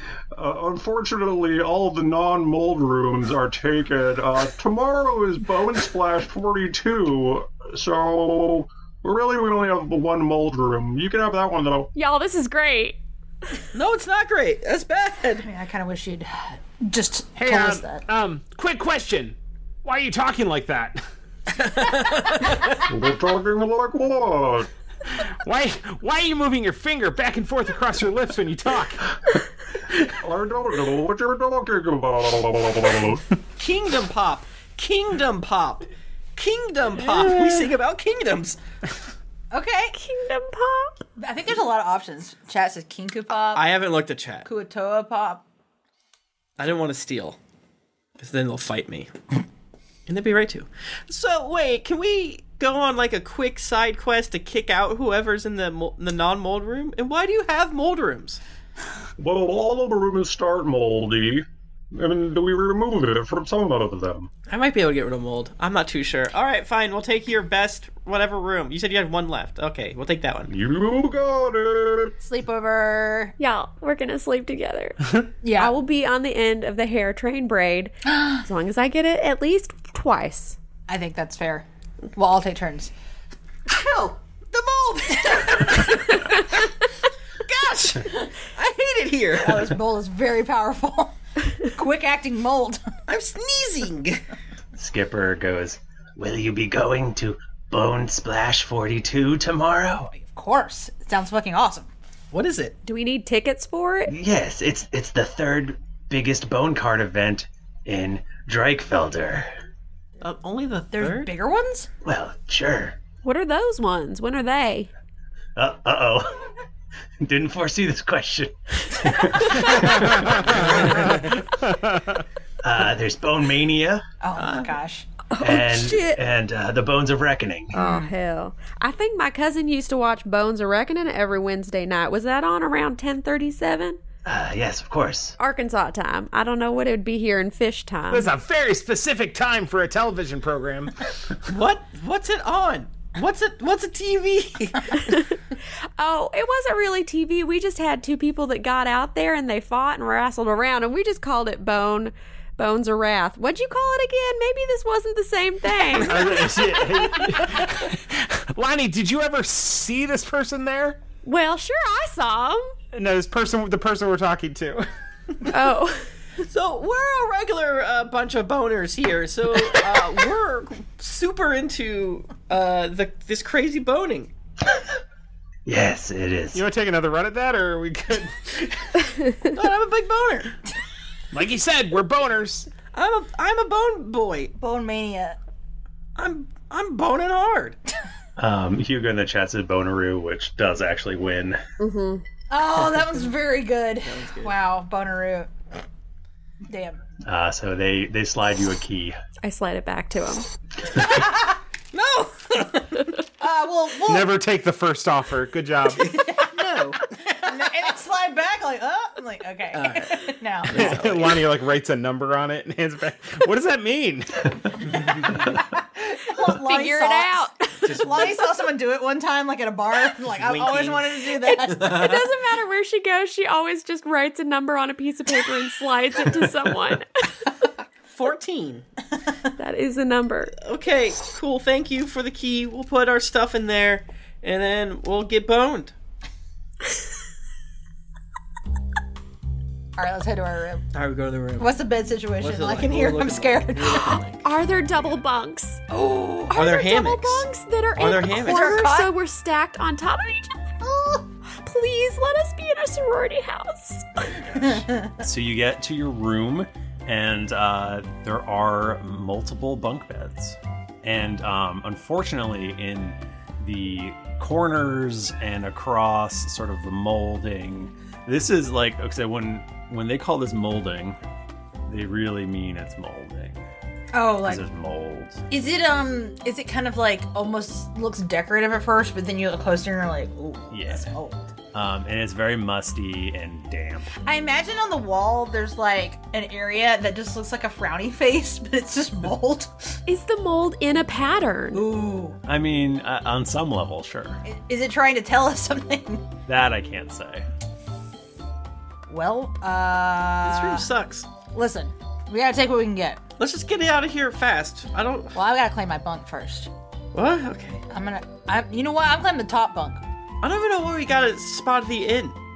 Uh, unfortunately, all of the non-mold rooms are taken. Uh, tomorrow is Bow and Splash 42, so really we only have one mold room. You can have that one though. Y'all, this is great. No, it's not great. That's bad. I kind of wish you'd just Hey, told us um, that. um, quick question. Why are you talking like that? We're talking like what? Why why are you moving your finger back and forth across your lips when you talk? I don't know what you're talking about. Kingdom pop. Kingdom pop. Kingdom pop. We sing about kingdoms. Okay. Kingdom Pop. I think there's a lot of options. Chat says Kinku Pop, I haven't looked at chat. Kuatoa Pop. I didn't want to steal, because then they'll fight me, and they'd be right to. So wait, can we go on like a quick side quest to kick out whoever's in the mo- the non mold room? And why do you have mold rooms? Well, all of the rooms start moldy. I mean, do we remove it from some of them? I might be able to get rid of mold. I'm not too sure. All right, fine. We'll take your best whatever room. You said you had one left. Okay, we'll take that one. You got it. Sleepover. Y'all, we're gonna sleep together. Yeah. I will be on the end of the hair train braid as long as I get it at least twice. I think that's fair. We'll all take turns. No, the mold. Gosh, I hate it here. Oh, this bowl is very powerful. Quick acting mold. I'm sneezing. Skipper goes, Will you be going to Bone Splash 42 tomorrow? of course. It sounds fucking awesome. What is it? Do we need tickets for it? Yes, it's it's the third biggest bone card event in Drakefelder. Uh, only the There's third. bigger ones? Well, sure. What are those ones? When are they? Uh oh. Didn't foresee this question. uh, there's Bone Mania Oh my gosh. and shit. and uh, the Bones of Reckoning. Oh hell! I think my cousin used to watch Bones of Reckoning every Wednesday night. Was that on around ten thirty-seven Uh, yes, of course. Arkansas time? I don't know what it would be here in fish time. That's a very specific time for a television program. What? What's it on? What's it? What's a TV? Oh, it wasn't really TV. We just had two people that got out there and they fought and wrestled around, and we just called it Bone Bones of Wrath. What'd you call it again? Maybe this wasn't the same thing. Lonnie, did you ever see this person there? well, sure, I saw him. No, this person the person we're talking to. Oh, so we're a regular uh, bunch of boners here. So uh, we're super into uh, the this crazy boning. Yes, it is. You wanna take another run at that or are we good? But I'm a big boner. Like you said, we're boners. I'm a I'm a bone boy. Bone Mania. I'm I'm boning hard. Um, Hugo in the chat said Bonaroo, which does actually win. Oh, that was very good. Wow, Bonnaroo. Damn. Uh, so they, they slide you a key. I slid it back to him. No, Uh, well, we'll Never take the first offer. Good job. no. and it slide back like, oh, I'm like, okay. now, Lonnie like writes a number on it and hands it back. What does that mean? figure Figure it out. Lonnie saw someone do it one time, like at a bar. and, Like I've always Winking. wanted to do that. It doesn't matter where she goes. She always just writes a number on a piece of paper and slides it to someone. Fourteen. that is the number. Okay, cool. Thank you for the key. We'll put our stuff in there, and then we'll get boned. All right, let's head to our room. All right, we go to the room. What's the bed situation? it I like? can hear. What I'm was it scared. Are there double bunks? Oh, are there double hammocks? bunks that are, Are in there a hammocks? quarter Is there a cot? so we're stacked on top of each other? Please let us be in a sorority house. So you get to your room, and uh, there are multiple bunk beds. And um, unfortunately, in the corners and across sort of the molding, this is like okay. When when they call this molding, they really mean it's molding Oh, because like there's mold. is it um is it kind of like almost looks decorative at first, but then you look closer and you're like, ooh, Yeah. that's old. Um, and it's very musty and damp. I imagine on the wall there's like an area that just looks like a frowny face, but it's just mold. Is the mold in a pattern? Ooh. I mean, uh, on some level, sure. Is it trying to tell us something? That I can't say. Well, This room uh sucks. listen. We gotta take what we can get. Let's just get out of here fast. I don't. Well, I gotta claim my bunk first. What? Okay. I'm gonna I you know what? I'm claiming the top bunk. I don't even know where we got a spot at the inn.